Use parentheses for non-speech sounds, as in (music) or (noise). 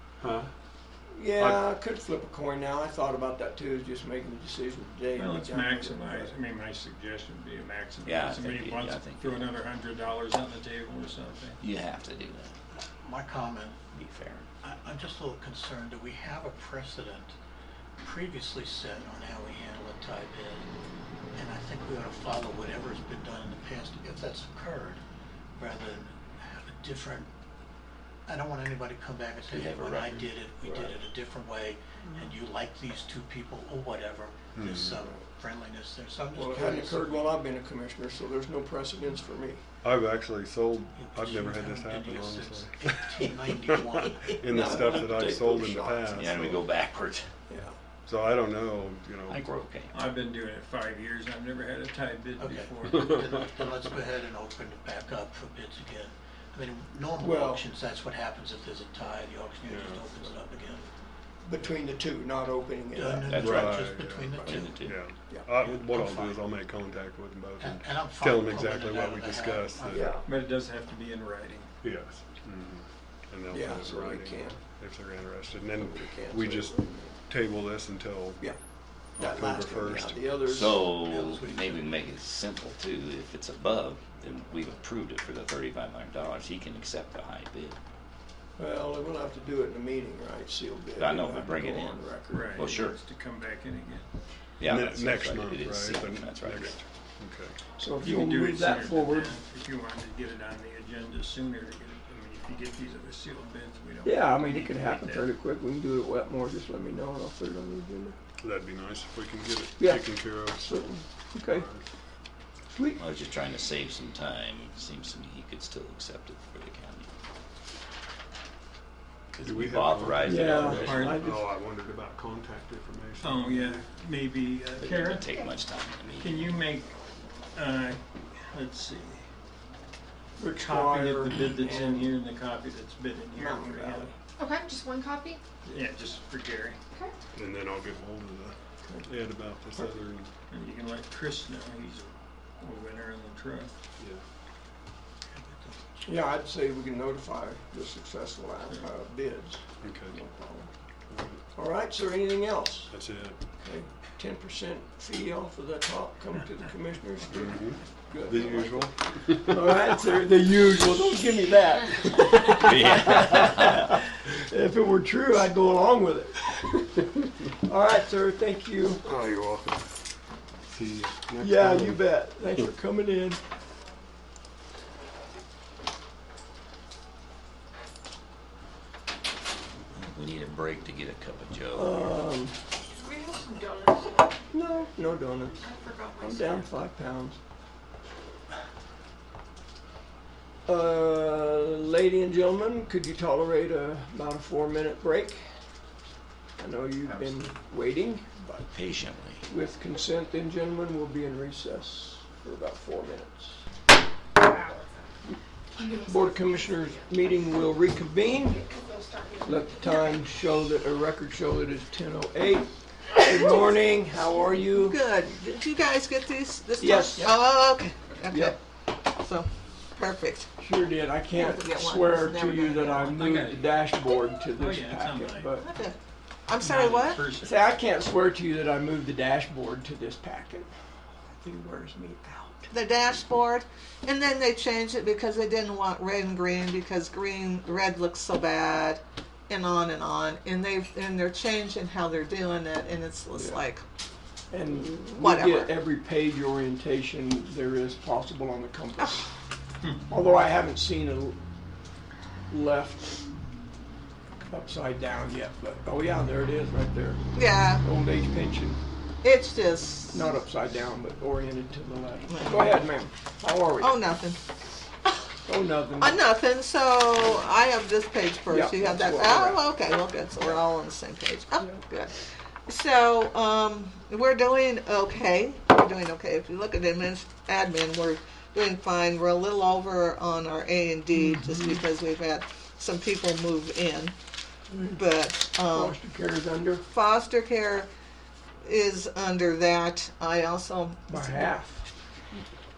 huh? Yeah, I could flip a coin now. I thought about that too, just making the decision today. Well, it's Which I'm- maximize, I mean, my suggestion would be to maximize. Yeah, I think Somebody you- wants yeah, I to think throw you- another hundred dollars on the table or something. You have to do that, My comment, be fair. I, I'm just a little concerned that we have a precedent previously set on how we handle a tie bid. And I think we ought to follow whatever's been done in the past if that's occurred, rather than have a different, I don't want anybody to come back and say, We hey, have a when I record." did it, we did it a different way, and you like these two people or whatever. There's some Mm-hmm. friendliness there, so I'm Well, it just hadn't curious. occurred while I've been a commissioner, so there's no precedence for me. I've actually sold, Yeah, but I've never you had this haven't happen, been here honestly. since 1891. (laughs) In the No, stuff not that I've sold in the particularly past. shocked. Yeah, and we go backwards. Yeah. So I don't know, you I think know, we're okay. I've been doing it five years, I've never had a tie bid Okay, before. then (laughs) then let's go ahead and open it back up for bids again. I mean, normal Well- auctions, that's what happens if there's a tie, the auctioneer just opens it up again. Between the two, not opening it No, up. no, That's no, right, Just yeah, between the Between the two. two. yeah. Yeah. I, what I'm I'll do fine. is I'll make contact with them both and And and I'm fine. tell them pulling it exactly out what of we the hat. discussed. that- Yeah. But it does have to be in writing. Yes. Mm-hmm. And they'll Yeah, put it so in we writing can. if they're interested. And then can, we so- just table this until, Yeah. That October last one, yeah, first. the others. So maybe we can make it simple too. If it's above, then we've approved it for the thirty-five hundred dollars. He can accept the high bid. Well, we'll have to do it in a meeting, right, sealed bid. I know, It'll but have to bring go it in. on record. Right. Well, sure. it's To come back in again. Yeah, Ne- that's- that's next right. month, It is right? sealed. The That's right. next- okay. So if You you'll can do it move that sooner than forward. If you wanted to get it on the agenda sooner, to get it- I mean, if you get these other sealed bids, we don't. Yeah, I mean, it need could to happen make fairly that. quick. We can do it at Wetmore. Just let me know and I'll put it on the agenda. That'd be nice if we can get Yeah. it taken care of. Certainly. Okay, sweet. I was just trying to save some time. It seems to me he could still accept it for the county. Because Do we we've have- authorized it Yeah. already. Pardon? I Oh, just, I wondered about contact information. Oh, yeah, maybe, uh, It Karen? didn't take much time to meet. Can you make, uh, let's see, we're copy of the bid that's in here and the copy that's bid in here Mountain for Valley. him? Okay, just one copy? Yeah, just for Gary, Okay. And then I'll get hold of the, Ed about this other, and you can let Chris know, he's a winner in the truck. yeah. Yeah, I'd say we can notify the successful out- uh, bids. Okay, All right, so anything else? that's it. Ten percent fee off of the top coming to the commissioners? Good. The usual. All right, so the usual, don't give me that. If it were true, I'd go along with it. All right, sir, thank you. (laughs) Oh, you're welcome. See you next Yeah, time. you bet. Thanks for coming in. We need a break to get a cup of joe. Um, We have some donuts. no, no donuts. I forgot my I'm down five pounds. Uh, lady and gentlemen, could you tolerate a, about a four-minute break? I know you've been waiting, but Patiently. with consent then gentlemen, we'll be in recess for about four minutes. Board of Commissioners meeting will reconvene. Let the time show that, a record show that it's ten oh eight. Good morning, how are you? Good. Did you guys get these? This time? Yes. Oh, okay. Okay. Yep. So, perfect. Sure did. I can't Never get one. swear Never to you gonna that get I one. moved Okay. the dashboard to Oh, this yeah, it's on packet, mine. but, Okay. I'm sorry. Not in What? person. see, I can't swear to you that I moved the dashboard to this packet. It wears me out. The dashboard, and then they changed it because they didn't want red and green because green red looks so bad, and on and on. And they and they're changing how they're doing it, and it's, it's Yeah. like And we get Whatever. every page orientation there is possible on the compass. Ah. Hmm. Although I haven't seen a left upside down yet, but, oh yeah, there it is, right there. yeah, Old age pension, it's just not upside down, but oriented to the left. Go ahead, ma'am. How are we? oh nothing. Oh, nothing. Uh, nothing. So I have this page first. Yeah, you have that. that's what we're Oh, okay. Well, good. So we're all on the same page. Oh, good. So um, we're doing okay. We're doing okay. If you look at admin, admin, we're doing fine. We're a little over on our A and D Mm-hmm. just because we've had some people move in, Mm-hmm. but um, Foster care is under foster care is under that. I also by half.